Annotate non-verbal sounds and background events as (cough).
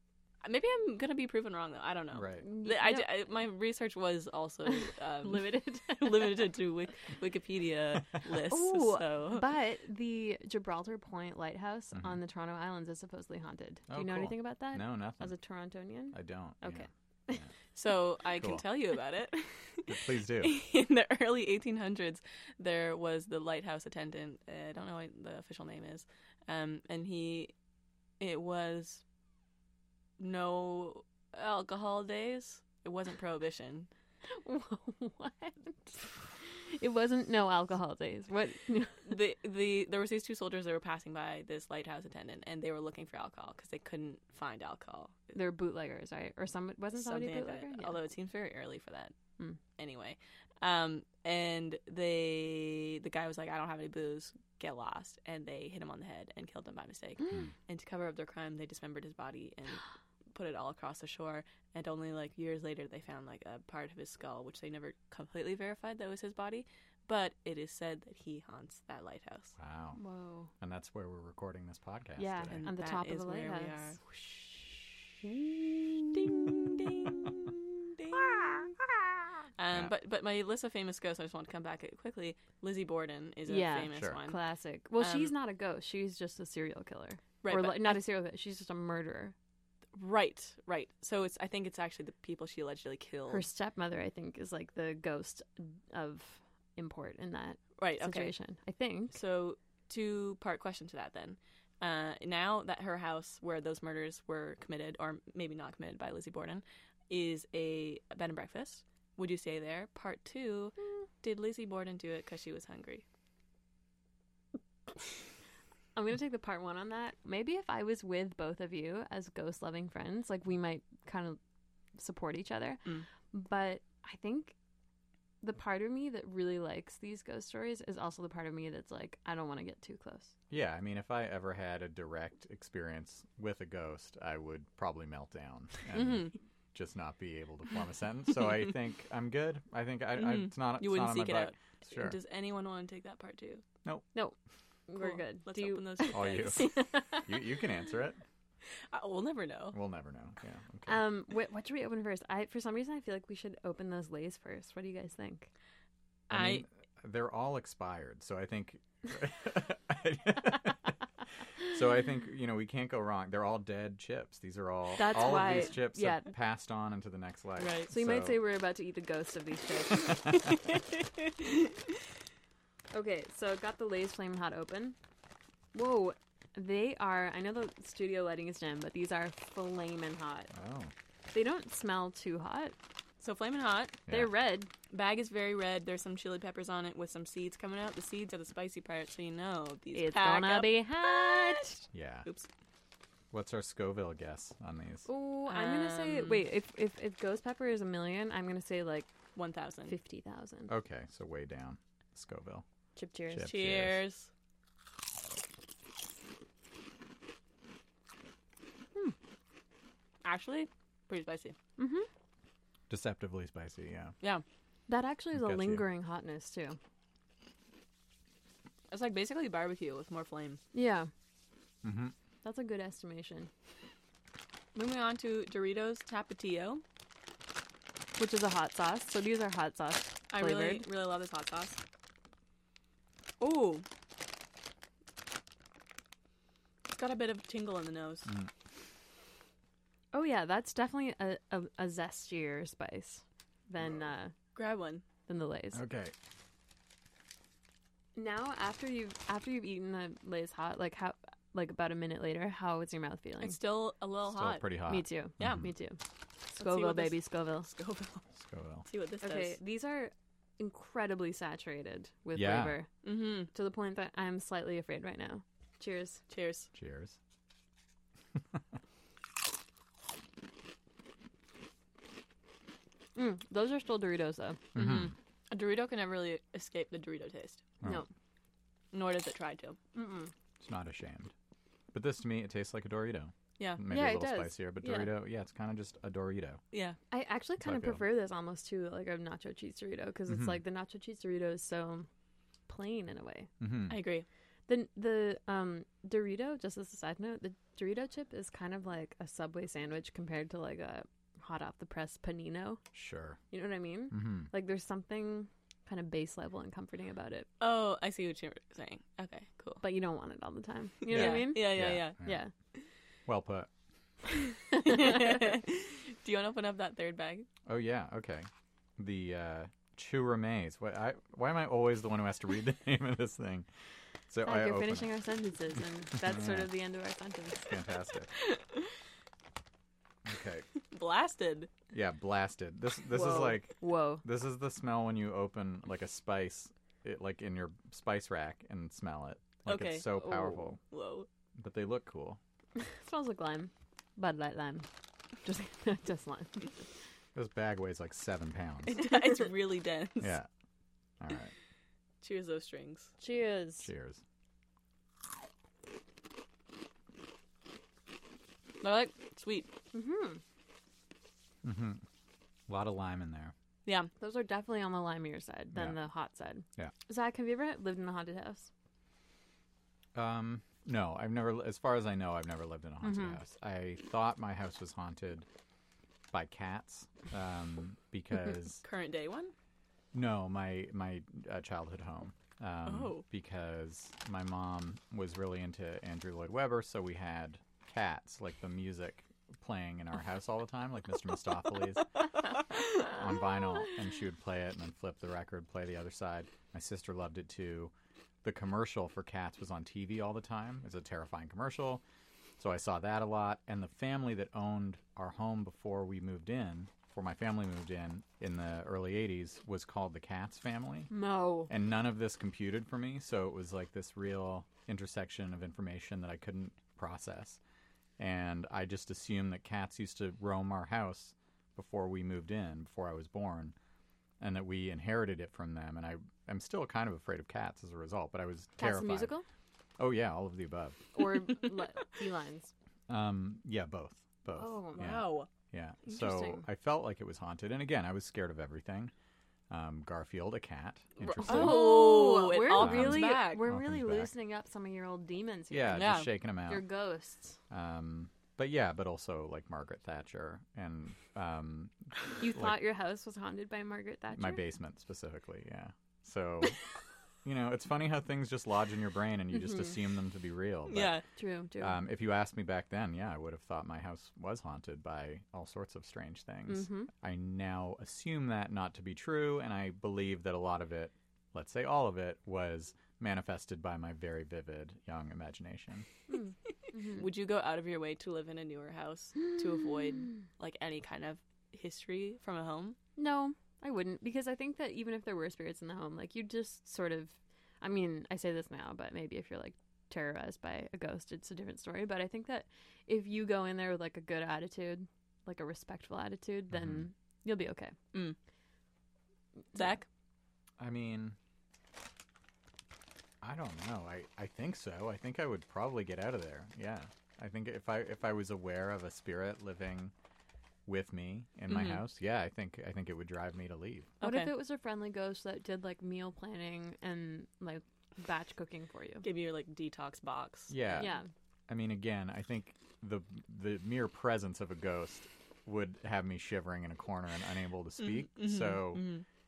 Maybe I'm gonna be proven wrong though. I don't know. Right. Th- I, d- I- my research was (laughs) also um, Limited. (laughs) limited to wik- (laughs) (laughs) Wikipedia lists. Ooh, so but the Gibraltar Point Lighthouse on the Toronto Islands is supposedly haunted. Do Mm-hmm. Oh, you know cool. anything about that? No, nothing. As a Torontonian? I don't. yeah. Okay. so I Cool. can tell you about it. (laughs) Yeah, Please do. (laughs) In the early 1800s, there was the lighthouse attendant. uh, I don't know what the official name is, um, and he, it was no alcohol days. It wasn't prohibition. (laughs) what? It wasn't no alcohol days. What? (laughs) the the there was these two soldiers that were passing by this lighthouse attendant and they were looking for alcohol because they couldn't find alcohol They're bootleggers, right? Or some wasn't somebody Something like that, bootlegger? Yeah. although it seems very early for that Hmm. anyway um and they the guy was like i don't have any booze get lost and they hit him on the head and killed him by mistake Hmm. Hmm. (laughs) and to cover up their crime they dismembered his body (gasps) and put it all across the shore and only like years later they found like a part of his skull which they never completely verified that was his body but it is said that he haunts that lighthouse Wow. Whoa. And that's where we're recording this podcast. Yeah, Today. and on the that top of is the where we lighthouse. ding ding ding. Um, Yeah. but but my list of famous ghosts. I just want to come back at- quickly. Lizzie Borden is a Yeah. famous Sure. one. Classic. Well, she's Um, not a ghost. She's just a serial killer. Right, Or but like, not a serial killer. She's just a murderer. Right, right. So it's I think it's actually the people she allegedly killed. Her stepmother, I think, is like the ghost of import in that right. Okay. situation. I think. So two part question to that then. Uh, now that her house where those murders were committed, or maybe not committed by Lizzie Borden, is a bed and breakfast, would you stay there? Part two, did Lizzie Borden do it because she was hungry? I'm gonna take the part one on that. Maybe if I was with both of you as ghost loving friends, like we might kind of support each other. Mm. But I think the part of me that really likes these ghost stories is also the part of me that's like, I don't want to get too close. Yeah, I mean, if I ever had a direct experience with a ghost, I would probably melt down Mm-hmm. and just not be able to form a sentence. So (laughs) I think I'm good. I think I, I, Mhm. it's not. you it's wouldn't not on seek my it out. bucket. Sure. Does anyone want to take that part two? Nope. No, we're Cool. good. Let's Do you- open those. two (laughs) All you. bags. (laughs) you. You can answer it. I- Uh, we'll never know. We'll never know. Yeah. Okay. Um, what, what should we open first? I for some reason I feel like we should open those lays first. What do you guys think? I, I- mean, they're all expired, so (laughs) I think. (laughs) so I think you know we can't go wrong. They're all dead chips. These are all That's all why- of these chips yeah. have passed on into the next life. Right. So you might say we're about to eat the ghost of these (laughs) chips. okay, so got the Lay's Flamin' Hot open. Whoa, they are. I know the studio lighting is dim, but these are flamin' hot. Oh, They don't smell too hot. So flaming hot. They're red. Bag is very red. There's some chili peppers on it with some seeds coming out. The seeds are the spicy part, so you know these. It's pack gonna up. be hot. yeah. Oops. What's our Scoville guess on these? Oh, I'm gonna say. Um, Wait, if, if if ghost pepper is a million, I'm gonna say like One thousand. fifty thousand. Okay, so way down Scoville. Chip cheers. Chip. Cheers. Cheers. Hmm. Actually, pretty spicy. Deceptively spicy. Yeah. Yeah. That actually is a Got you. lingering hotness too. It's like basically barbecue with more flame. Yeah, Mm-hmm. that's a good estimation. Moving on to Doritos Tapatio. which is a hot sauce. So these are hot sauce I flavored. really, really love this hot sauce. Oh. It's got a bit of tingle in the nose. Mm. Oh yeah, that's definitely a, a, a zestier spice than uh, Grab one. than the Lay's. Okay. Now after you've after you've eaten the Lay's hot, like how like about a minute later, how is your mouth feeling? It's still a little Mm. Still hot. (laughs) pretty hot. Me too. Yeah. me too. see what Scoville, this- baby, Scoville. Scoville. Scoville. See what this Okay, these are incredibly saturated with Yeah. flavor does. Mm-hmm. to the point that I'm slightly afraid right now. Cheers. Cheers. Cheers. Mm, those are still Doritos though. Mm-hmm. A Dorito can never really escape the Dorito taste, Oh. No. nor does it try to. Mm-mm. It's not ashamed. But this to me, it tastes like a Dorito. Yeah. Maybe Yeah, a it little does. spicier, but Yeah. Dorito, yeah, it's kind of just a Dorito. Yeah. I actually how kind I of feel. prefer this almost to like a nacho cheese Dorito because Mm-hmm. it's like the nacho cheese Dorito is so plain in a way. Mm-hmm. I agree. The the um Dorito, just as a side note, the Dorito chip is kind of like a Subway sandwich compared to like a hot off the press panino. Sure. You know what I mean? Mm. Mm-hmm. Like there's something kind of base level and comforting about it, Oh, I see what you're saying. Okay, cool. but you don't want it all the time. You know yeah. what I mean? Yeah, yeah, Yeah. yeah. Yeah. Well put. (laughs) Do you want to open up that third bag? Oh yeah. Okay. The uh, Chew Remains. Why, I, why am I always the one who has to read the (laughs) name of this thing? So Zach, I you're open finishing it. our sentences, (laughs) and that's sort Yeah. of the end of our sentence. Fantastic. okay. Blasted. Yeah. Blasted. This this is Whoa. like Whoa. this is the smell when you open like a spice, it, like in your spice rack and smell it. Like Okay. it's so Oh. powerful, Whoa. (laughs) but they look cool. smells like lime. Bud Light lime. Just, (laughs) just (laughs) lime. This bag weighs like seven pounds. it's really dense. yeah. All right. Cheers, those strings. Cheers. Cheers. They're like sweet. Mm-hmm. A lot of lime in there. Yeah. Those are definitely on the limier side than Yeah. the hot side. Yeah. Zach, have you ever lived in a haunted house? Um, no, I've never. As far as I know, I've never lived in a haunted house. I thought my house was haunted by cats um, because Current day one? no, my my uh, childhood home. Um, Oh. because my mom was really into Andrew Lloyd Webber, so we had cats, like the music playing in our house all the time, like Mr. Mistopheles on vinyl, and she would play it and then flip the record, play the other side. My sister loved it too. the commercial for cats was on TV all the time. It's a terrifying commercial. So I saw that a lot. And the family that owned our home before we moved in, before my family moved in in the early 80s, was called the Katz family. No. And none of this computed for me. So it was like this real intersection of information that I couldn't process. And I just assumed that cats used to roam our house before we moved in, before I was born, and that we inherited it from them. And I am still kind of afraid of cats as a result, but I was Cats terrified. the (laughs) musical Oh, yeah, all of the above. or le- felines? Um, yeah, both. Both. Oh, yeah. wow. Yeah. So Interesting. I felt like it was haunted. And again, I was scared of everything. Um, Garfield, a cat. Interesting. Oh, it we're all comes really back. we're All comes really back. loosening up some of your old demons here. Yeah, Yeah. just shaking them out. Your ghosts. Um, but yeah, but also like Margaret Thatcher and um, You Like- thought your house was haunted by Margaret Thatcher? my basement specifically. Yeah. So, you know, it's funny how things just lodge in your brain and you just assume them to be real. But, Yeah. True, Mm-hmm. true. Um, if you asked me back then, yeah, I would have thought my house was haunted by all sorts of strange Mm-hmm. things. I now assume that not to be true, and I believe that a lot of it, let's say all of it, was manifested by my very vivid young imagination. Mm-hmm. Would you go out of your way to live in a newer house to avoid like any kind of history from a home? No, I wouldn't because I think that even if there were spirits in the home, like you just sort of I mean, I say this now, but maybe if you're like terrorized by a ghost, it's a different story, but I think that if you go in there with like a good attitude, like a respectful attitude, then Mm-hmm. you'll be okay. Zach? I mean, I don't know. I, I think so. I think I would probably get out of there. Yeah. I think if I if I was aware of a spirit living with me in my house, yeah, I think I think it would drive me to leave. What if Okay. it was a friendly ghost that did like meal planning and like batch cooking for you? Give you your like detox box. Yeah. Yeah. I mean, again, I think the the mere presence of a ghost would have me shivering in a corner and unable to Mm-hmm, speak. so,